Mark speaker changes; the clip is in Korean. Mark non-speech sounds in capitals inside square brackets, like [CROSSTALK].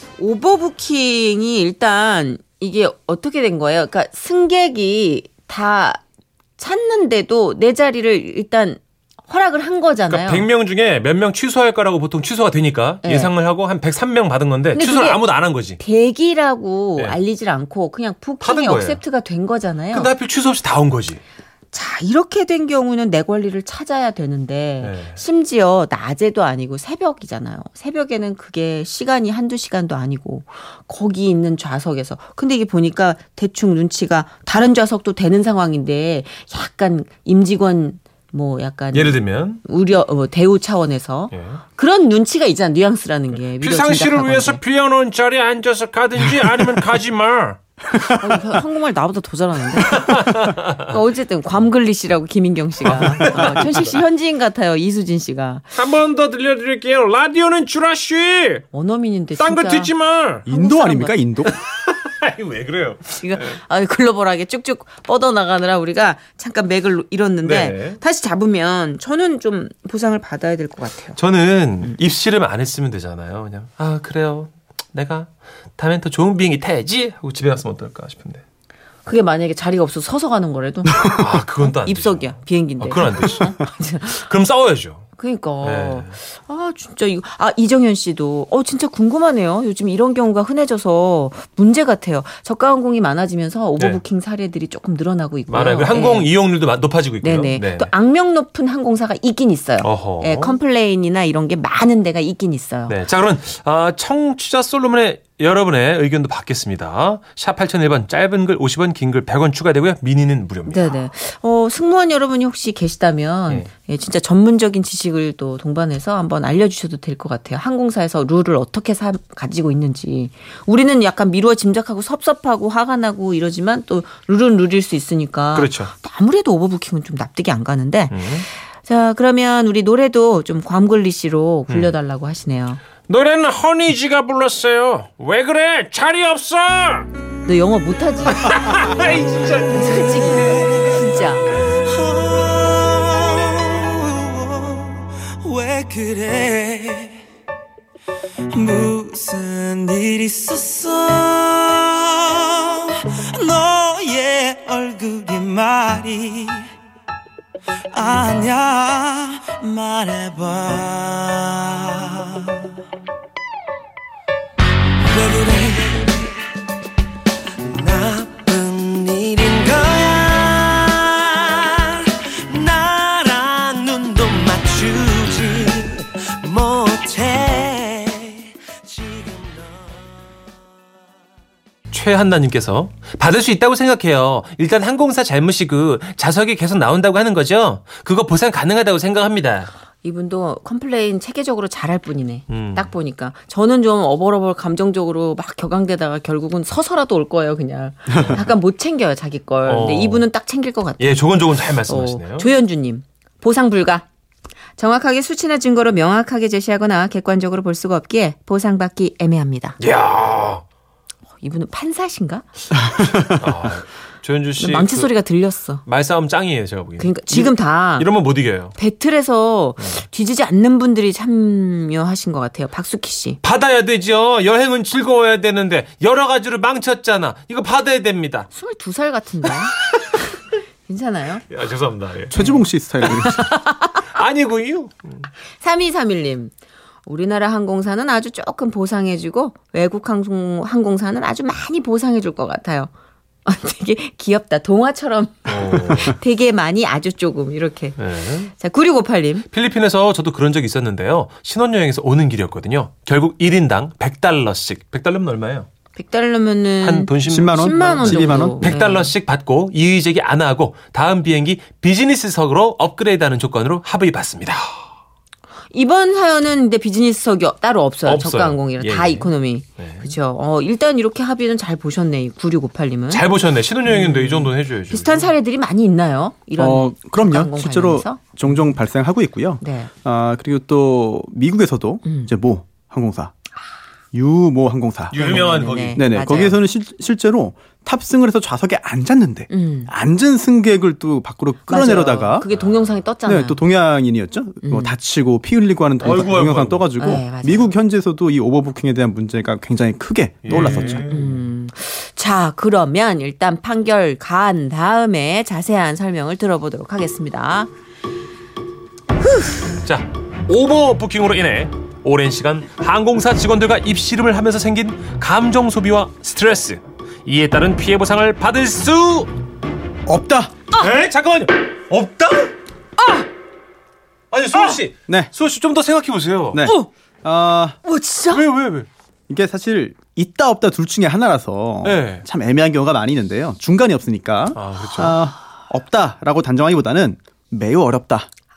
Speaker 1: 오버부킹이 일단 이게 어떻게 된 거예요? 그러니까 승객이 다 찾는데도 내 자리를 일단 허락을 한 거잖아요.
Speaker 2: 그러니까 100명 중에 몇 명 취소할 거라고 보통 취소가 되니까
Speaker 1: 예.
Speaker 2: 예상을 하고 한 103명 받은 건데
Speaker 1: 근데
Speaker 2: 취소를
Speaker 1: 그게-
Speaker 2: 아무도 안 한 거지.
Speaker 1: 대기라고
Speaker 2: 네.
Speaker 1: 알리질 않고 그냥
Speaker 2: 받은
Speaker 1: 부킹이
Speaker 2: 거예요.
Speaker 1: 억셉트가 된 거잖아요.
Speaker 2: 근데 하필 취소 없이 다 온 거지.
Speaker 1: 자, 이렇게 된 경우는 내 권리를 찾아야 되는데
Speaker 2: 네.
Speaker 1: 심지어 낮에도 아니고 새벽이잖아요. 새벽에는 그게 시간이 한두 시간도 아니고 거기 있는 좌석에서 근데 이게 보니까 대충 눈치가 다른 좌석도 되는 상황인데 약간 임직원 뭐 약간
Speaker 2: 예를 들면
Speaker 1: 우려 어, 대우 차원에서
Speaker 2: 예.
Speaker 1: 그런 눈치가 있잖아. 뉘앙스라는 게.
Speaker 2: 비상시를
Speaker 1: 위로진작하건대.
Speaker 2: 위해서 비어놓은 자리에 앉아서 가든지 아니면 가지
Speaker 1: [LAUGHS]
Speaker 2: 마.
Speaker 1: 아, 이거 한국말 나보다 더 잘하는데. 그러니까 어쨌든 괌글리 씨라고 김인경
Speaker 2: 아, 네.
Speaker 1: 씨가 어, 천식 씨 현지인 같아요. 이수진 씨가
Speaker 2: 한 번 더 들려드릴게요. 라디오는 주라씨.
Speaker 1: 원어민인데
Speaker 2: 딴 거
Speaker 1: 예, 진짜 예.
Speaker 2: 듣지 마.
Speaker 3: 인도
Speaker 1: 사람
Speaker 3: 뭐 아닙니까 인도?
Speaker 2: 아이 왜 그래요?
Speaker 1: 이거 아, 글로벌하게 쭉쭉 뻗어 나가느라 우리가 잠깐 맥을 잃었는데
Speaker 2: 네.
Speaker 1: 다시 잡으면 저는 좀 보상을 받아야 될 것 같아요.
Speaker 2: 저는 입씨름 안 했으면 되잖아요. 그냥 아 그래요. 내가 다음엔 더 좋은 비행기 타야지 하고 집에 갔으면 어떨까 싶은데.
Speaker 1: 그게 만약에 자리가 없어서 서서 가는 거라도
Speaker 2: [LAUGHS] 아 그건 또 안 되죠.
Speaker 1: 입석이야 비행기인데. 어?
Speaker 2: 아, 그건 안
Speaker 1: [LAUGHS]
Speaker 2: 되지. 그럼 싸워야죠.
Speaker 1: 그러니까
Speaker 2: 네.
Speaker 1: 아 진짜 이거 아 이정현 씨도 어 진짜 궁금하네요. 요즘 이런 경우가 흔해져서 문제 같아요. 저가 항공이 많아지면서 오버부킹 사례들이 조금 늘어나고
Speaker 2: 네.
Speaker 1: 있고요.
Speaker 2: 많아요. 그리고 항공 이용률도 마- 높아지고
Speaker 1: 네.
Speaker 2: 있고요.
Speaker 1: 네네.
Speaker 2: 네.
Speaker 1: 또 악명 높은 항공사가 있긴 있어요.
Speaker 2: 어허.
Speaker 1: 예, 컴플레인이나 이런 게 많은 데가 있긴 있어요.
Speaker 2: 네. 자, 그럼 아, 청취자 솔로몬의 여러분의 의견도 받겠습니다. 샵 8001번 짧은 글 50원, 긴 글 100원 추가되고요. 미니는 무료입니다.
Speaker 1: 네네. 어, 승무원 여러분이 혹시 계시다면,
Speaker 2: 네.
Speaker 1: 예, 진짜 전문적인 지식을 또 동반해서 한번 알려주셔도 될 것 같아요. 항공사에서 룰을 어떻게 사, 가지고 있는지. 우리는 약간 미루어 짐작하고 섭섭하고 화가 나고 이러지만 또 룰은 룰일 수 있으니까.
Speaker 2: 그렇죠.
Speaker 1: 아무래도 오버부킹은 좀 납득이 안 가는데.
Speaker 2: 음.
Speaker 1: 자, 그러면 우리 노래도 좀 괌글리 씨로
Speaker 2: 음.
Speaker 1: 불려달라고 하시네요.
Speaker 2: 노래는 허니지가 불렀어요. 왜 그래? 자리 없어.
Speaker 1: 너 영어
Speaker 2: [LAUGHS]
Speaker 1: 못하지?
Speaker 2: 아이 진짜.
Speaker 1: 솔직히. 진짜.
Speaker 4: 아, 왜 그래 무슨 일 있었어 너의 얼굴이 말이 아냐 말해봐 왜 그래 나쁜 일인가 나랑 눈도 맞추지 못해 지금 너
Speaker 2: 최한나님께서 받을 수 있다고 생각해요. 일단 항공사 잘못이고 자석이 계속 나온다고 하는 거죠. 그거 보상 가능하다고 생각합니다.
Speaker 1: 이분도 컴플레인 체계적으로 잘할 뿐이네.
Speaker 2: 음.
Speaker 1: 딱 보니까 저는 좀 어벌어벌 감정적으로 막 격앙되다가 결국은 서서라도 올 거예요,
Speaker 2: [LAUGHS]
Speaker 1: 그냥. 약간 못 챙겨요 자기 걸. 근데
Speaker 2: 어.
Speaker 1: 이분은 딱 챙길 것 같아요.
Speaker 2: 예, 조곤조곤 잘 말씀하시네요.
Speaker 1: 어, 조현주님 보상 불가. 정확하게 수치나 증거로 명확하게 제시하거나 객관적으로 볼 수가 없기에 보상받기 애매합니다.
Speaker 2: 이야.
Speaker 1: 어, 이분은 판사신가?
Speaker 2: 아, 조현주 씨
Speaker 1: 망치
Speaker 2: 그
Speaker 1: 소리가 들렸어.
Speaker 2: 말싸움 짱이에요, 제가 보기엔.
Speaker 1: 그러니까 지금 다
Speaker 2: 이러면 못 이겨요.
Speaker 1: 배틀에서
Speaker 2: 어.
Speaker 1: 뒤지지 않는 분들이 참여하신 것 같아요. 박수키 씨.
Speaker 2: 받아야 되죠. 여행은 즐거워야 되는데 여러 가지로 망쳤잖아. 이거 받아야 됩니다.
Speaker 1: 22살 같은데. [LAUGHS] 괜찮아요?
Speaker 2: 아, 죄송합니다. 예.
Speaker 3: [LAUGHS] 최지봉
Speaker 1: [LAUGHS]
Speaker 3: 씨 스타일.
Speaker 2: 아니고요.
Speaker 1: 3231님. 우리나라 항공사는 아주 조금 보상해주고 외국 항공, 항공사는 아주 많이 보상해줄 것 같아요. 아, 되게 귀엽다. 동화처럼 [LAUGHS]
Speaker 2: 어.
Speaker 1: 되게 많이 아주 조금 이렇게.
Speaker 2: 네.
Speaker 1: 자 9658님.
Speaker 2: 필리핀에서 저도 그런 적이 있었는데요. 신혼여행에서 오는 길이었거든요. 결국 1인당 100달러씩. 100달러면 얼마예요?
Speaker 1: 100달러면은
Speaker 2: 한 돈 10만
Speaker 3: 10만 원?
Speaker 1: 10만 원
Speaker 3: 12만 원?
Speaker 1: 정도. 네.
Speaker 2: 100달러씩 받고 이의제기 안 하고 다음 비행기 비즈니스석으로 업그레이드하는 조건으로 합의 받습니다.
Speaker 1: 이번 사연은 근데 비즈니스석이 따로 없어요.
Speaker 2: 없어요.
Speaker 1: 저가항공이라
Speaker 2: 예,
Speaker 1: 다
Speaker 2: 예.
Speaker 1: 이코노미.
Speaker 2: 네.
Speaker 1: 그렇죠. 어, 일단 이렇게 합의는 잘 보셨네. 9658님은.
Speaker 2: 잘 보셨네. 신혼여행인데 이 정도는 해줘야죠.
Speaker 1: 음. 비슷한 사례들이 많이 있나요? 이런
Speaker 3: 어,
Speaker 1: 항공
Speaker 3: 그럼요. 실제로
Speaker 1: 관련해서?
Speaker 3: 종종 발생하고 있고요.
Speaker 1: 네.
Speaker 3: 아 그리고 또 미국에서도
Speaker 1: 음.
Speaker 3: 이제 모 항공사, 유모 항공사.
Speaker 2: 유명한 거기.
Speaker 1: 네,
Speaker 3: 네네
Speaker 1: 맞아요.
Speaker 3: 거기에서는 실, 실제로 탑승을 해서 좌석에 앉았는데
Speaker 1: 음.
Speaker 3: 앉은 승객을 또 밖으로
Speaker 1: 맞아요.
Speaker 3: 끌어내려다가
Speaker 1: 그게 동영상에 떴잖아요.
Speaker 3: 네, 또 동양인이었죠. 뭐
Speaker 1: 음.
Speaker 3: 다치고 피 흘리고 하는 동영상,
Speaker 2: 아이고, 아이고,
Speaker 3: 동영상
Speaker 2: 아이고.
Speaker 3: 떠가지고
Speaker 1: 네, 맞아요.
Speaker 3: 미국 현지에서도 이 오버부킹에 대한 문제가 굉장히 크게 떠올랐었죠.
Speaker 1: 음. 자, 그러면 일단 판결 간 다음에 자세한 설명을 들어보도록 하겠습니다.
Speaker 2: 자, 오버 부킹으로 인해 오랜 시간 항공사 직원들과 입씨름을 하면서 생긴 감정 소비와 스트레스 이에 따른 피해 보상을 받을 수
Speaker 3: 없다.
Speaker 1: 아!
Speaker 2: 에? 잠깐만요. 없다? 아! 아니 수호 씨.
Speaker 3: 네.
Speaker 2: 수호 씨 좀 더 생각해 보세요.
Speaker 3: 네.
Speaker 1: 어,
Speaker 3: 아
Speaker 1: 뭐 진짜?
Speaker 2: 왜 왜 왜?
Speaker 3: 이게 사실 있다 없다 둘 중에 하나라서
Speaker 2: 네.
Speaker 3: 참 애매한 경우가 많이 있는데요. 중간이 없으니까
Speaker 2: 아, 그렇죠. 아,
Speaker 3: 아, 없다라고 단정하기보다는 매우 어렵다.